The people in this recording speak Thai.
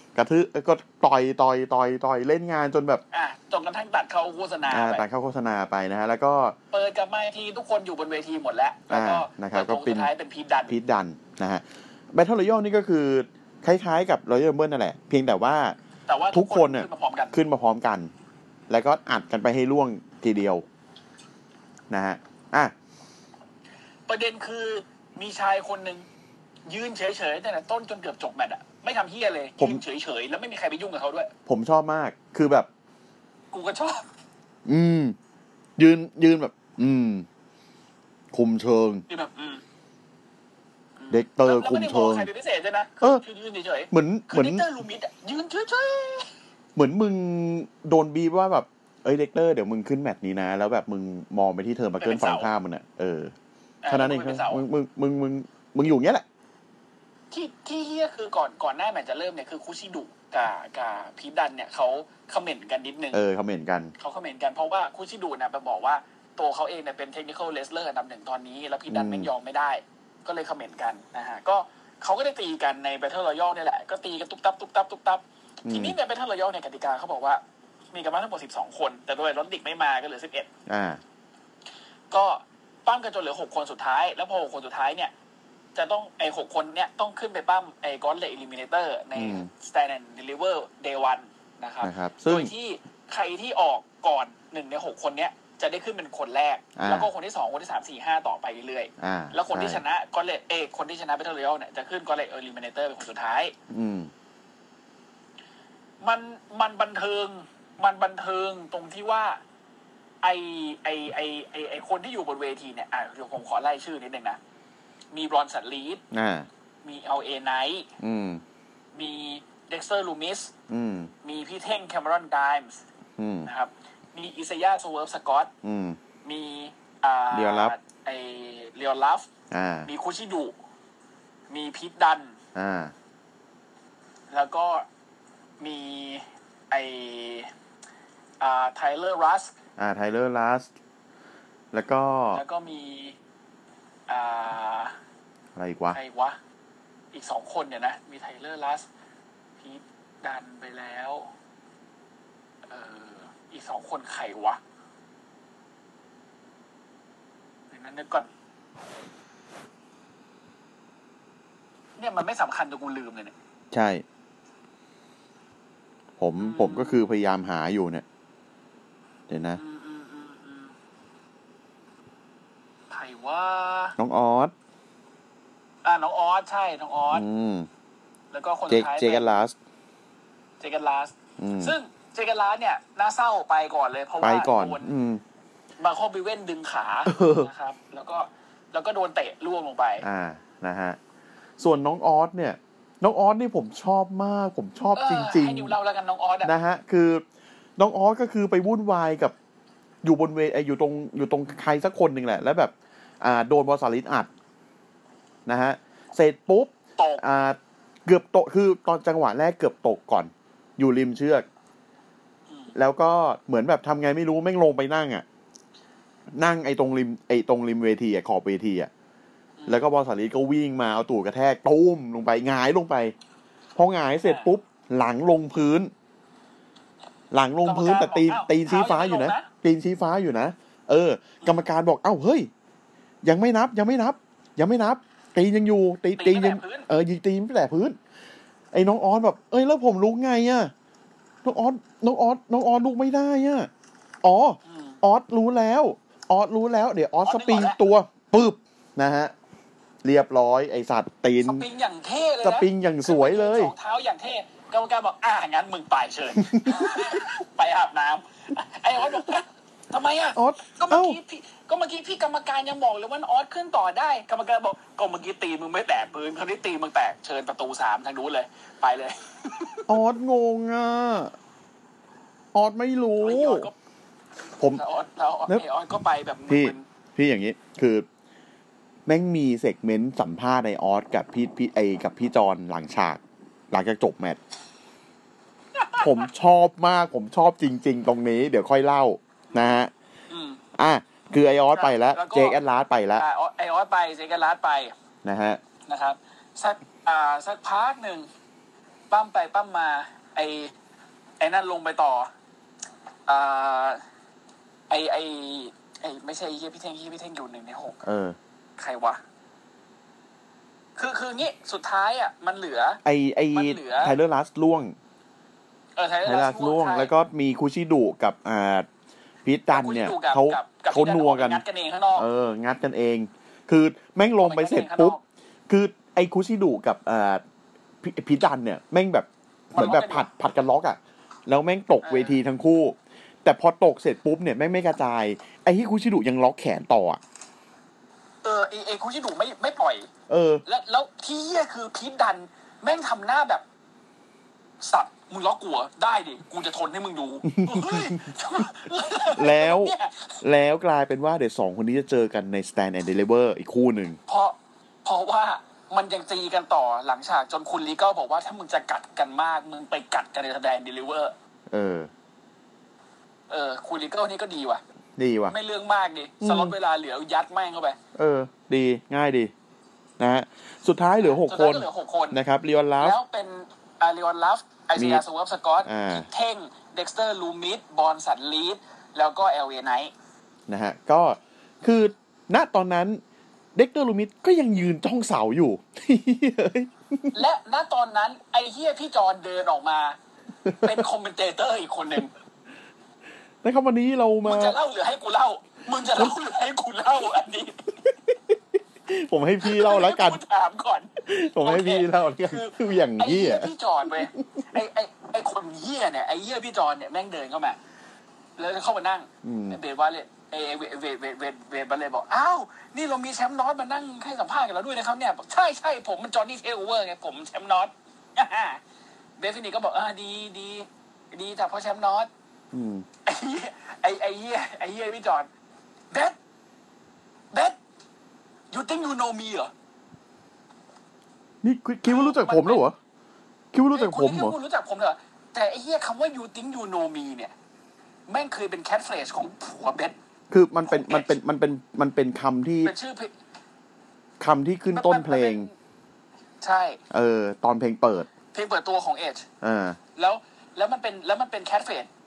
กระทืบเอ้ยก็ต่อยต่อยต่อยต่อยเล่นงานจนแบบ อ่ะจนกระทั่งตัดเขาโฆษณา อ่า ไป ตัดเข้าโฆษณาไปนะฮะ แล้วก็ เปิดกลับมาอีกทีทุกคนอยู่บนเวทีหมดแล้ว แล้วก็ อ่านะครับ เปิดวง ก็เป็น สุดท้ายเป็นพีทดัน พีทดันนะฮะ Battle Royale นี่ก็คือ คล้ายๆ กับ Royal Rumble นั่นแหละ เพียงแต่ว่า แต่ว่า ทุกคนน่ะ ขึ้นมาพร้อมกัน ขึ้นมาพร้อมกัน แล้วก็อัดกันไปให้ล่วงทีเดียว นะฮะ อ่ะ ประเด็นคือมีชายคนหนึ่งยืนเฉยๆตั้งแต่ต้นจนเกือบจบแมตช์อ่ะไม่ทำเฮียเลย ผม ยืนเฉยๆแล้วไม่มีใครไปยุ่งกับเขาด้วย ผมชอบมาก คือแบบ กูก็ชอบ อืม ยืนยืนแบบ อืม คุมเชิง ที่แบบอืม เด็กเตอร์ แล้ว คุ ไม่ ม ได้มอ เชิ ง ง ใครเป็นพิเศษด้วยนะ เออ คือยืนเฉยๆ เหมือน คื เหมืออน นิเตอร์ลูมิดอะยืนเฉย เหมือนมึงโดนบีบว่าแบบ เอ้ยเด็กเตอร์เดี๋ยวมึงขึ้นแมตช์นี้นะ แล้วแบบมึงมองไปที่เธอมาเกินฝั่งข้ามมันอ่ะเออ ๆ เท่านั้นเอง ป็สา มึงมึงมึงมึงมึงอยู่อย่างเงี้ยแหละ ที่ที่เฮียคือก่อนก่อนหน้าแมตช์จะเริ่มเนี่ยคือคุชิดุกับกับพีทดันเนี่ยเขาคอมเมนต์กันนิดนึง เออคอมเมนต์กัน เขาคอมเมนต์กันเพราะว่าคุชิดุนะไปบอกว่าตัวเขาเองเนี่ยเป็นเทคนิคอลเลสเลอร์อันดับหนึ่งตอนนี้ แล้วพีทดัน อืม ไม่ยอมไม่ได้ ก็เลยคอมเมนต์กันนะฮะก็เขาก็ได้ตีกันในแบทเทิลรอยัลนี่ยแหละก็ตีกันตุ๊บตับตุ๊บตับตุ๊บตับ อื ที ม นี้ในแบทเทิลรอยัลเนี่ยกติกาเขาบอกว่ามีกันมาทั้งหมดสิบสองคน แต่โดยลอนดิกไม่มาก็เหลือสิบเอ็ด อ่า ก็ปั้มกันจนเหลือหกคนสุดท้าย แล้วพอหกคนสุดท้ายเนี่ย จะต้องไอหกคนเนี่ยต้องขึ้นไปปั้มไอก้อนเลอิลิมิเนเตอร์ใน อืม Stand and Deliver Day One นะครับ นะครับ โด ซึ่ง ยที่ใครที่ออกก่อนหนึ่งในหกคนเนี่ยจะได้ขึ้นเป็นคนแรก อ่า แล้วก็คนที่สองคนที่สามสี่ห้าต่อไปเรื่อย อ่า ๆ แล้วคนที่ช ใช่ นะก้อนเลเอยคนที่ชนะเบทเทิลรอยัลเนี่ยจะขึ้นก้อนเลอิลิมิเนเตอร์เป็นคนสุดท้าย อืม มันมันบันเทิงมันบันเทิงตรงที่ว่า ไอไอไอไอไอคนที่อยู่บนเวทีเนี่ยอ่ะเดี๋ยวผมขอไล่ชื่อนิดนึงนะ มีบรอนสันลีด อ่า มีเอลเอไนท์ อืม มีเด็กเซอร์ลูมิส อืม มีพี่เท่งแคมรอนไดมส์ อืม นะครับ มีอิสยาสเวิร์ฟสกอต อืม มีอ่า เรียวลัฟ ไอเรียวลัฟ อ่า มีคุชิดุ มีพีทดัน อ่า แล้วก็มีไออ่าไทเลอร์รัส อ่าไทเลอร์ลัสแล้วก็ แล้วก็มี อ่า อะไรอีกวะ ใครวะ อีกสองคนเนี่ยนะ มีไทเลอร์ลัส พีทดันไปแล้ว เอออีกสองคนใครวะเดี๋ยวนั้นนึกก่อน เนี่ยมันไม่สำคัญจนกูลืมเลยเนี่ย ใช่ ผม อืม ผมก็คือพยายามหาอยู่เนี่ย เดี๋ยวนะ อืมอืมอืมอืมใครวะ น้องออส อ่าน้องออสใช่ น้องออส อืม แล้วก็คน เจ สุ ค ดท้าย เจค เป็ กันลัส เจกันลาส อืม ซึ่งเจกันร้านเนี่ยน่าเศร้าไปก่อนเลยเพราะ ไป ว่า ก่อน โดน อืม มาข้อบิเว่นดึงขา เออ นะครับ แล้วก็แล้วก็โดนเตะล่วงลงไป อ่า นะฮะ ส่วนน้องออสเนี่ย น้องออสนี่ผมชอบมาก ผมชอบ เออ จริง ให้นิวเล่าแล้วกันน้องออส ๆ อะ นะฮะ คือ น้องออสก็คือไปวุ่นวายกับ อยู่บนเวเอ่ออยู่ตรง อยู่ตรงใครสักคนหนึ่งแหละ แล้วแบบ อ่า โดนบอลสาลิดอัด นะฮะ เสร็จปุ๊บ ตก อ่า เกือบตก คือตอนจังหวะแรกเกือบตกก่อน อยู่ริมเชือก แล้วก็เหมือนแบบทำไงไม่รู้แม่งลงไปนั่งอะ่ะ นั่งไอ้ตรงริมไอ้ตรงริมเวทีอะ่ะขอบเวทีอะ่ะแล้วก็บอลสาลีก็วิ่งมาเอาตู่กระแทกตูมลงไปหงายลงไปพอหงายเสร็จปุ๊บ หลังลงพื้น หลังลงพื้นแต่ตีนตีนชี้ฟ้าอยู่นะตีนชี้ฟ้าอยู่นะเออ กรรมการบอกเอ้าเฮ้ย ยังไม่นับ ยังไม่นับ ยังไม่นับ ตีนยังอยู่ ตีตี ตี น แบ ยัง บพื้น เออยิงตีนไปแต่พื้น ไอ้น้องออสแบบ เอ้ยแล้วผมลุกไงอะน้องออสน้องออสน้องออสลุกไม่ได้อะอ๋อ อืม ออสรู้แล้วออสรู้แล้วเดี๋ยวออส ออส สปริง นึกออกแล้ว ตัวปึ๊บนะฮะ เรียบร้อยไอสัตว์ตีน สปริงอย่างเท่เลย ส นะ ปริงอย่างสวยเลย สองเท้าอย่างเท่ กรรมการบอกอ่างั้นมึงไปเชิญ ไปอาบน้ำไอ้ออสบอก ทำไมอ่ะ ออส ก็เมื่อ เอ้า กี้พี่ก็เมื่อกี้พี่กรรมการยังบอกเลยว่าออสขึ้นต่อได้ กรรมการบอกก็เมื่อกี้ตีมึงไม่แตกปืนคราวนี้ตีมึงแตกเชิญประตูสามทางนู้นเลย ไปเลย ออสงงอ่ะออสไม่รู้ แล้วไอ้ออสก็ ผม แล้วออสแล้วไอ้ออสก็ไปแบบมึ พี่ น พี่อย่างนี้คือ แม่งมีเซกเมนต์สัมภาษณ์ในออสกับพี่พี่ไอกับพี่จอนหลังฉาก หลังจากจบแมตช์ผมชอบมาก ผมชอบจริง ๆ ตรงนี้ เดี๋ยวค่อยเล่า นะฮะ ๆอืม อ่ะ คือไอออสไปแล้ว แล้วก็ เจคแอดลาสไปแล้ว อ่ะออสไอ้ออสไปเซกันลัสไป นะฮะ นะครับสักอ่าสักพักหนึ่งปั้มไปปั้มมา ไอไอนั่นลงไปต่ออ่าไอไอไอไม่ใช่ไอ้เหี้ยพี่เท่งเหี้ยพี่เท่งอยู่หนึ่งในหก เออ ใครวะคือคืองี้สุดท้ายอ่ะ มันเหลือ ไอไอ มันเหลือ ไทเลอร์ลัสล่วง เออไทย ไทเลอร์ รั ลั ฐ สล่วง ใช่ แล้วก็มีคูชิดุกับอ่าพีทดันเนี่ย คุณที่อกับ เขา กับกับ เขา ที่ นัวกัน ออไปงัดกันเองข้างนอก เออ งัดกันเอง คือแม่งลงไปเสร็จปุ๊บ คือไอ้คุชิดุกับเอ่อพิพิจันเนี่ยแม่งแบบเหมือนแบบผัดผัดกันล็อกอะ่ะ แล้วแม่งตกเวทีทั้งคู่ แต่พอตกเสร็จปุ๊บเนี่ยแม่งไม่กระจายไอ้ที่คุชิดุยังล็อกแขนต่ออะ เออไอไอคุชิดุไม่ไม่ปล่อย เออ แล้วแล้วที่เยี่ยคือพีทดัน แม่งทำหน้าแบบ สัตว์มึงล้อกลัวได้ดิ กูจะทนให้มึงดู เฮ้ย แล้ว เนี่ย แล้วกลายเป็นว่าเดี๋ยวสองคนนี้จะเจอกันใน Stand and Deliver อีกคู่หนึ่ง เพราะเพราะว่ามันยังตีกันต่อหลังฉากจนคุณลีก็บอกว่าถ้ามึงจะกัดกันมาก มึงไปกัดกันในแสดงเดลิเวอร์ เออ เออคุณลีก็นี่ก็ดีว่ะ ดีว่ะ ไม่เรื่องมากดิสล็อตเวลาเหลือยัดแม่งเข้าไป เออ ดีง่ายดี นะฮะ สุดท้ายเหลือหก จ คน นเหลือหกคน นะครับเรียนลาฟ แล้วเป็นอาริออนลัฟไอซีอา มี สวอปสกอต อ่า เท่งเด็กสเตอร์ลูมิดบอลสันลีดแล้วก็เอลเอไนท์ นะฮะ ก็คือณตอนนั้นเด็กเตอร์ลูมิดก็ยังยืนจ้องเสาอยู่ และณตอนนั้น ไอ้เฮียพี่จอนเดินออกมา เป็นคอมเมนเตเตอร์อีกคนหนึ่ง นะครับวันนี้เรา มึ มา งจะเล่าหรือให้กูเล่า มึงจะเล่าหรือให้กูเล่าอันนี้ ผมให้พี่เล่าแล้วกัน ถามก่อน ผมให้พี่เล่าแล้วกันคืออย่างนี้ไอ้เฮีย อ่ะ พี่จอนเว้ยไอ้ไอ้ไอ้คนเฮียเนี่ยไอ้เฮียพี่จอนเนี่ยแม่งเดินเข้ามา แล้วเข้ามานั่ง อืม เบรว่าเลยเอยเวเวเวเวเวบันเลยบอกอ้าวนี่เรามีแชมป์น็อตมานั่งให้สัมภาษณ์กับเราด้วยนะครับเนี่ยบอกใช่ใช่ผมมันจอห์นนี่เทลเวอร์ไงผมแชมป์น็อต เบฟฟินิกก็บอกอ่าดีดีดีแต่เพราะแชมป์น็อต อืม ไอ้เหี้ยไอ้ไอ้เหี้ยไอ้เหี้ยพี่จอนเบสเบส you think you know me เหรอ นี่คิดคิดว่ารู้จักผมแล้วเหรอคิดว่ารู้จักผมเหรอ คุณรู้จักผมเหรอ แต่ไอ้เหี้ยคำว่า you think you know me เนี่ย แม่งเคยเป็นแคทเฟรชของผัวเบส คือมันเป็นมันเป็นมันเป็นมันเป็นคำที่ เป็นชื่อเพลง คำที่ขึ้นต้นเพลง ใช่ เออ ตอนเพลงเปิด เพลงเปิดตัวของเอช อ่า แล้วแล้วมันเป็นแล้วมันเป็นแคทเฟรช